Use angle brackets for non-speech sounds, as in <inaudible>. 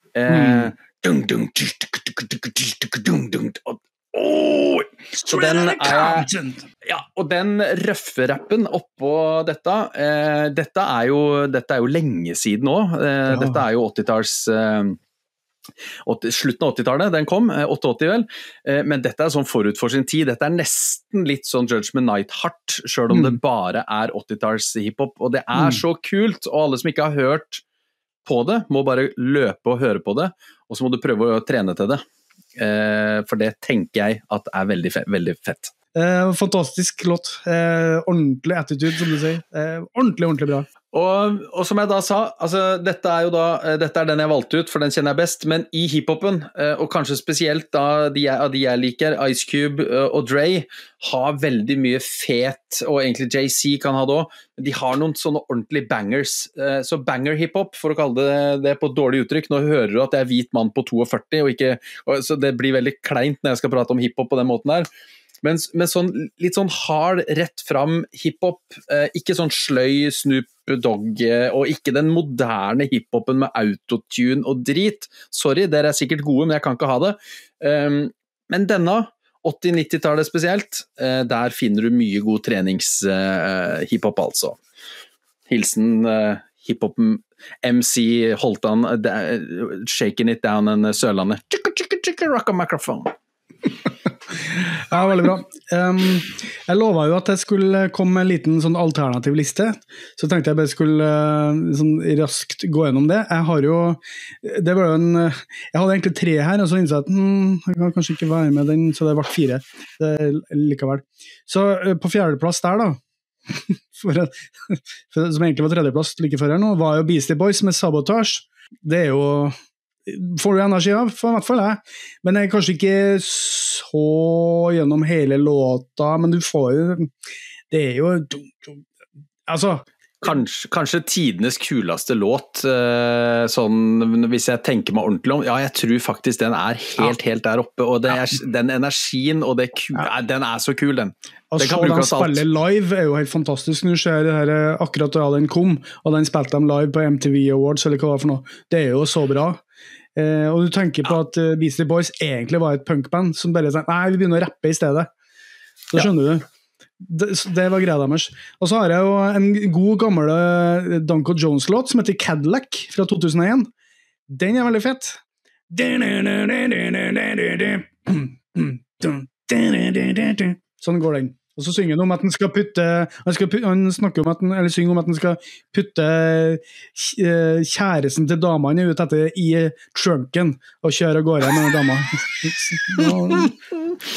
Eh, Oh, så den er, ja, og den røffe rappen oppå dette eh, dette, er jo, dette er jo lenge siden nå. Eh, ja. Dette er jo 80-talls eh, slutten av 80-tallet, den kom, 88 vel, men dette er sånn forut for sin tid. Dette er nesten litt sånn Judgment Night-hardt, sjøl om mm. det bare er 80-talls hiphop. Og det er mm. så kult, og alle som ikke har hørt på det, må bare løpe og høre på det, og så må du prøve å trene til det. For det tenker jeg at er veldig, veldig fett. Eh, fantastisk låt. Eh, ordentlig attitude, som du sier. Eh, ordentlig, ordentlig bra. Og, og, som jeg da sa, altså, dette er jo da eh, dette er den jeg valgte ut, for den kjenner jeg best. Men i hiphopen, eh, og kanskje spesielt da de jeg, de jeg liker, Ice Cube eh, og Dre, har veldig mye fet, og egentlig JC kan ha det òg, de har noen sånne ordentlige bangers. Så banger-hiphop, for å kalle det det på et dårlig uttrykk, nå hører du at jeg er hvit mann på 42, og ikke, og, så det blir veldig kleint når jeg skal prate om hiphop på den måten her. Men, men sånn, litt sånn hard, rett fram hiphop. Eh, ikke sånn sløy Snoop Dogg, eh, og ikke den moderne hiphopen med autotune og drit. Sorry, dere er sikkert gode, men jeg kan ikke ha det. Um, men denne, 80-90-tallet spesielt, eh, der finner du mye god trenings-hiphop, uh, altså. Hilsen eh, hiphop-MC Holtan, shaking it down en Sørlandet. Chicka, chicka, chicka, rock a microphone. <laughs> Ja, veldig bra. Um, jeg lova jo at jeg skulle komme med en liten sånn alternativ liste. Så tenkte jeg bare skulle sånn raskt gå gjennom det. Jeg har jo det var en, Jeg hadde egentlig tre her, og så innså jeg at hm, jeg kan kanskje ikke være med den, så det ble fire det, likevel. Så uh, på fjerdeplass der, da, <laughs> for, <laughs> for, som egentlig var tredjeplass like før her nå, var jo Beastie Boys med 'Sabotage'. Det er jo får du energi av, for i hvert fall jeg. Men det er kanskje ikke så gjennom hele låta, men du får jo Det er jo Altså Kanskje, kanskje, tidenes kuleste låt, uh, sånn hvis jeg tenker meg ordentlig om. Ja, jeg tror faktisk den er helt, helt der oppe. Og er, den energien og det kule den er så kul, den. Og så den spille live er jo helt fantastisk. Nå ser det her, akkurat da den kom, og den spilte de live på MTV Awards, eller hva det var for noe. Det er jo så bra. Eh, og du tenker på at uh, Beastie Boys egentlig var et punkband som bare sa nei, vi begynner å rappe i stedet. Da skjønner ja. du. Det, det, var greia deres. Og så har jeg jo en god, gammel uh, Danko Jones-låt som heter Cadillac fra 2001. Den er veldig fett. <clears throat> Sånn går den. Og så synger han om at han skal putte Han, skal putte, han snakker om at han, eller synger om at han skal putte eh, kjæresten til damene ut etter i trunken og kjøre av gårde med dama. <laughs>